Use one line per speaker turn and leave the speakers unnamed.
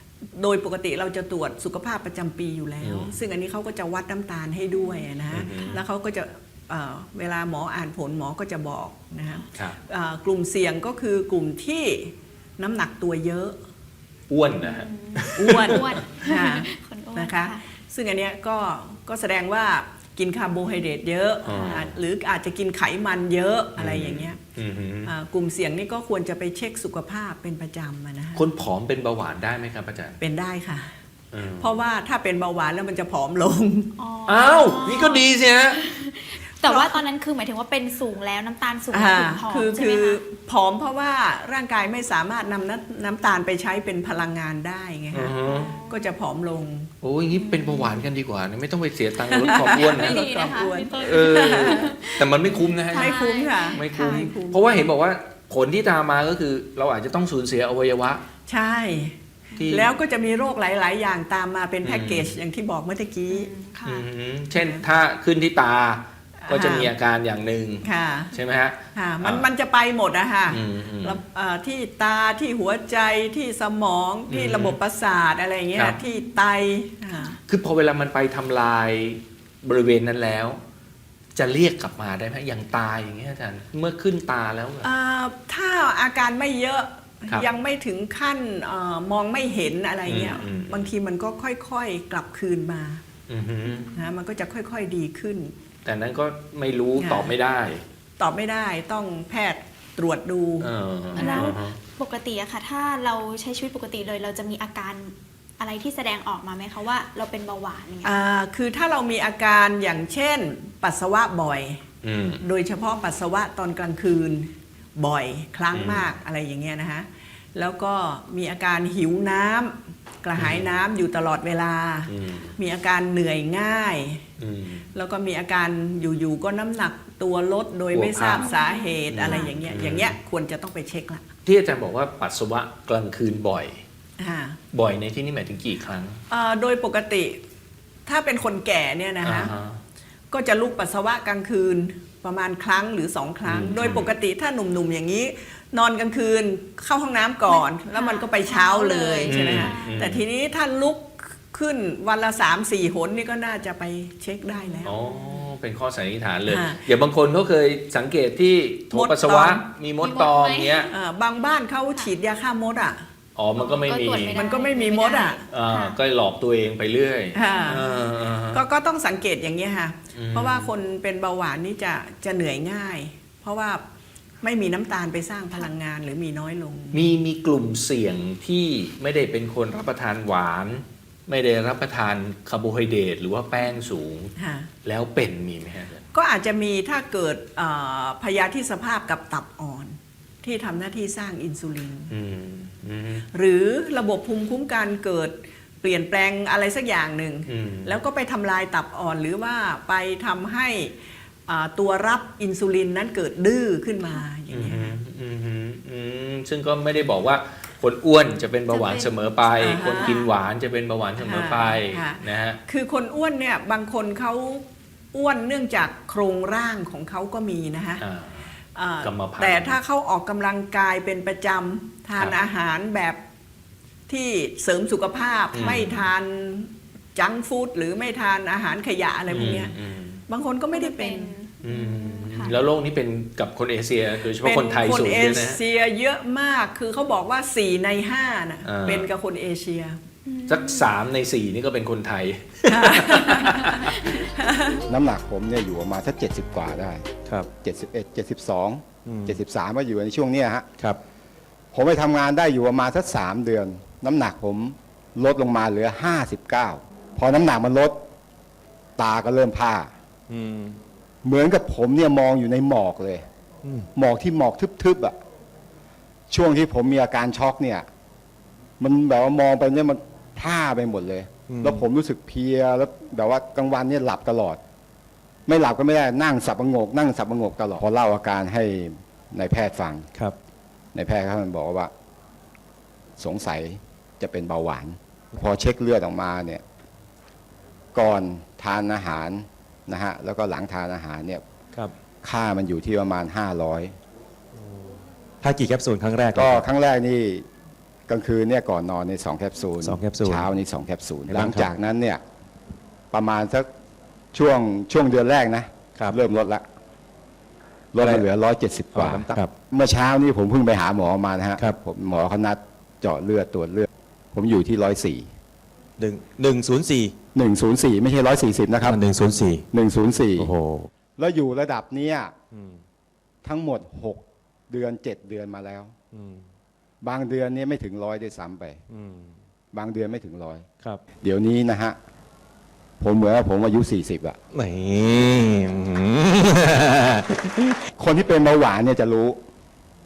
โดยปกติเราจะตรวจสุขภาพประจำปีอยู่แล้ว ซึ่งอันนี้เขาก็จะวัดน้ำตาลให้ด้วยนะฮะ
อือฮึ
แล้วเขาก็จะ เอ่อเวลาหมออ่านผลหมอก็จะบอกนะฮะ
ครับ
เอ่อกลุ่มเสี่ยงก็คือกลุ่มที่น้ำหนักตัวเยอะ
อ้วนนะฮะ
อ้วน
อ้วน
ค่ะ
คนอ้วน
นะคะ ซึ่งอันเนี้ยก็ก็แสดงว่ากินคาร์โบไฮเดรตเยอะ
อ๋ออ่า
หรืออาจจะกินไขมันเยอะอะไรอย่างเงี้ย
อือหือ
อ่ากลุ่มเสี่ยงนี่ก็ควรจะไปเช็คสุขภาพเป็นประจำอะนะฮะ
คนผอมเป็นเบาหวานได้ไหมครับอาจารย์
เป็นได้ค่ะ
อืม
เพราะว่าถ้าเป็นเบาหวานแล้วมันจะผอมลง
อ๋อ
อ้าวนี่ก็ดีสิฮะ
แต่ว่าตอนนั้นคือหมายถึงว่าเป็นสูงแล้วน้ำตาลสูง
อ่า
ถึงผอม
คือ
ใช่
คื
ไหม
อ
คะ
ผอมเพราะว่าร่างกายไม่สามารถนำน้ำน้ำตาลไปใช้เป็นพลังงานได้ไง
อื
ฮะ
อฮึ
ก็จะผอมลง
โอ้ยอย่างนี้เป็นเบาหวานกันดีกว่านะไม่ต้องไปเสียตังค์ลดความอ้วน
ไม่
นะ
ดีนะคะพี่ต้น
เออ แต่มันไม่คุ้มนะฮะ
ใช่
ไม่คุ้มค่ะ
ไม่คุ้ม
ไม่คุ้ม
เพราะว่าเห็นบอกว่าผลที่ตามมาก็คือ เราอาจจะต้องสูญเสียอวัยวะ
ใช่
ที่
แล้วก็จะมีโรคหลาย ๆ อย่างตามมาเป็น
อืม
แพ็กเกจอย่างที่บอกเมื่อตะกี้
ค่ะ
อืมเช่นถ้าขึ้นที่ตา ก็จะ
อ่ามี
มีอาการอย่างหนึ่ง
ค่ะ
ใช่ไหมฮะ
ค่ะมัน
อ่ามั
มันจะไปหมดอะค่ะ
อืมอืม
แล้วเอ่อที่ตาที่หัวใจที่สมองที่
อืม
ระบบประสาทอะไรอย่างเงี้
ค
ย
รับ
ที่ไตอ่า
คือพอเวลามันไปทำลายบริเวณนั้นแล้ว จะเรียกกลับมาได้ไหมอย่างตาอย่างเงี้ยอาจารย์เมื่อขึ้นตาแล้วอะ
เอ่อถ้าอาการไม่เยอะ
ครับ
ยังไม่ถึงขั้นเออมองไม่เห็นอะไรเงี้ย
อืมอืม
บางทีมันก็ค่อยๆกลับคืนมา
อือหือ
นะมันก็จะค่อยๆดีขึ้น
แต่นั้นก็ไม่รู้
ค่ะ
ตอบไม่ได้
ตอบไม่ได้ต้องแพทย์ตรวจดู
เออ
แล้ว
อ่าฮะ
ปกติอะค่ะ ถ้าเราใช้ชีวิตปกติเลย เราจะมีอาการอะไรที่แสดงออกมาไหมคะว่าเราเป็นเบาหวานอย่างเงี้ย
อ่าคือถ้าเรามีอาการอย่างเช่น ปัสสาวะบ่อย
อืม
โดยเฉพาะปัสสาวะตอนกลางคืนบ่อยครั้ง
อืม
มากอะไรอย่างเงี้ยนะฮะแล้วก็มีอาการหิวน้ำกระหายน้ำอยู่ตลอดเวลา
อืม
มีอาการเหนื่อยง่าย
อืม
แล้วก็มีอาการอยู่ๆก็น้ำหนักตัวลดโดยไม่ทราบสาเหตุอะไรอย่างเงี้ย
อืม
อย่างเงี้ยควรจะต้องไปเช็คละ
ที่อาจารย์บอกว่าปัสสาวะกลางคืนบ่อย
อ่า
บ่อยในที่นี่หมายถึงกี่ครั้ง
เอ่อโดยปกติถ้าเป็นคนแก่เนี่ยนะ
อ่า
ฮะ
ฮะ
ก็จะลุกปัสสาวะกลางคืนประมาณครั้งหรือสองครั้ง
อืม
โดยปกติถ้าหนุ่มๆอย่างนี้ นอนกลางคืนเข้าห้องน้ำก่อน แล้วมันก็ไปเช้าเลยใช่ไหมฮะ
อืม
แต่ทีนี้ถ้าลุก ขึ้นวันละสามสี่หนนี่ก็น่าจะไปเช็คได้แล้ว
อ๋อ เป็นข้อสันนิษฐานเลย
ค่ะ
อย่างบางคนเขาเคยสังเกตที่โถ
มด
ปัสสาวะ
ตอม
มีมดตอม
มีมดไหม
เงี้ย
เอ่อบางบ้านเขาฉีดยาฆ่ามดอะ
อ๋อ มันก็ไม่มี
ตรวจด้
มันก็ไม่มีมดอะ
อ่า
ค่ะ
ก็หลอกตัวเองไปเรื่อย
ค่ะ
เออเออ
ก็ก็ต้องสังเกตอย่างนี้ยค่ะ
อืม
เพราะว่าคนเป็นเบาหวานนี่จะจะเหนื่อยง่าย เพราะว่าไม่มีน้ำตาลไปสร้างพลังงานหรือมีน้อยลง
มีมีกลุ่มเสี่ยงที่ไม่ได้เป็นคนรับประทานหวาน ไม่ได้รับประทานคาร์โบไฮเดรตหรือว่าแป้งสูง
ค่ะ
แล้วเป็นมีไหมฮะอาจารย์
ก็อาจจะมีถ้าเกิดเอ่อพยาธิสภาพกับตับอ่อน ที่ทำหน้าที่สร้างอินซูลิน
อืมอืม
หรือระบบภูมิคุ้มกันเกิดเปลี่ยนแปลงอะไรสักอย่างหนึ่ง
อืม
แล้วก็ไปทำลายตับอ่อนหรือว่าไปทำให้อ่าตัวรับอินซูลินนั้นเกิดดื้อขึ้นมาอย่าง
อื
เงี้ย
มอืมอืมอืมซึ่งก็ไม่ได้บอกว่า คนอ้วนจะเป็นเบาหวานเสมอไป
อ่าฮะ
คนกินหวานจะเป็นเบาหวานเสมอไป
ค่ะ
นะฮะ
คือคนอ้วนเนี่ยบางคนเขาอ้วนเนื่องจากโครงร่างของเขาก็มีนะฮะ
อ่า
อ่าก
รรมพันธุ์
แต่ถ้าเขาออกกำลังกายเป็นประจำทาน
ครับ
อาหารแบบที่เสริมสุขภาพ
อืม
ไม่ทานจังก์ฟู้ดหรือไม่ทานอาหารขยะอะไรพวกเนี้ย
อืม
บางคนก็ไม่ได้เป็น
อืม
ค่ะ
แล้วโรคนี้เป็นกับคนเอเชียโดยเฉพาะ
เป็น
คนไทย
คน
สูง
เอ
ด้วยนะฮะ
เชียเยอะมาก คือเขาบอกว่า 4 ใน5นะ
อ่า
เป็นกับคนเอเชีย
สักสามในสี่นี่ก็เป็นคนไทย
น้ำหนักผมเนี่ยอยู่ประมาณสักเจ็ดสิบกว่าได้
ครับ
เจ็ดสิบเอ็ดเจ็ดสิบสอง
อืม
เจ็ดสิบสามก็อยู่ในช่วงเนี้ยฮะ
ครับ
ผมไปทำงานได้อยู่ประมาณสักสามเดือน น้ำหนักผมลดลงมาเหลือห้าสิบเก้าพอน้ำหนักมันลด ตาก็เริ่มผ้า
อืม
เหมือนกับผมเนี่ยมองอยู่ในหมอกเลย
อืม
หมอกที่หมอกทึบๆอะ่ะ ช่วงที่ผมมีอาการช็อกเนี่ย มันแบบว่ามองไปเนี่ยมันพร่าไปหมดเลย แล้วผมรู้สึกเพลียแล้วแบบว่ากลางวันเนี่ยหลับตลอด ไม่หลับก็ไม่ได้นั่งสับประงก นั่งสับประงกตลอดพอเล่าอาการให้นายแพทย์ฟัง
ครับ
นายแพทย์เขาบอกว่า สงสัยจะเป็นเบาหวาน พอเช็คเลือดออกมาเนี่ยก็ก่อนทานอาหาร นะฮะแล้วก็หลังทานอาหารเนี่ย
ครับ
ค่ามันอยู่ที่ประมาณ 500
ถ้ากี่แคปซูลครั้งแรก
ก็
ครับ
ครั้งแรกนี่กลางคืนเนี่ยก่อนนอนในสองแคปซูล
สองแคปซูล
เช้านี่สองแคปซูล
ครับ
หลังจากนั้นเนี่ยประมาณสักช่วงช่วงเดือนแรกนะครับ เริ่มลดละลดมาเหลือร้อยเจ็ดสิบกว่า
อ๋อน้ำตาลครับ
เมื่อเช้านี่ผมเพิ่งไปหาหมอมานะฮะ
ครับ
ผมหมอเขานัดเจาะเลือดตรวจเลือด ผมอยู่ที่ร้อยสี่
หนึ่งหนึ่งศูนย์สี่
หนึ่งศูนย์สี่ไม่ใช่ร้อยสี่สิบนะครับ
หนึ่งศูนย์สี่
หนึ่งศูนย์สี่
โอ้โห
แล้วอยู่ระดับเนี้ย
อืม
ทั้งหมดหกเดือนเจ็ดเดือนมาแล้ว
อืม
บางเดือนเนี่ยไม่ถึงร้อยด้วยซ้ำไป
อืม
บางเดือนไม่ถึงร้อย
ครับ
เดี๋ยวนี้นะฮะ ผมเหมือนว่าผมอายุ 40อะ
นี่อืม
คนที่เป็นเบาหวานเนี่ยจะรู้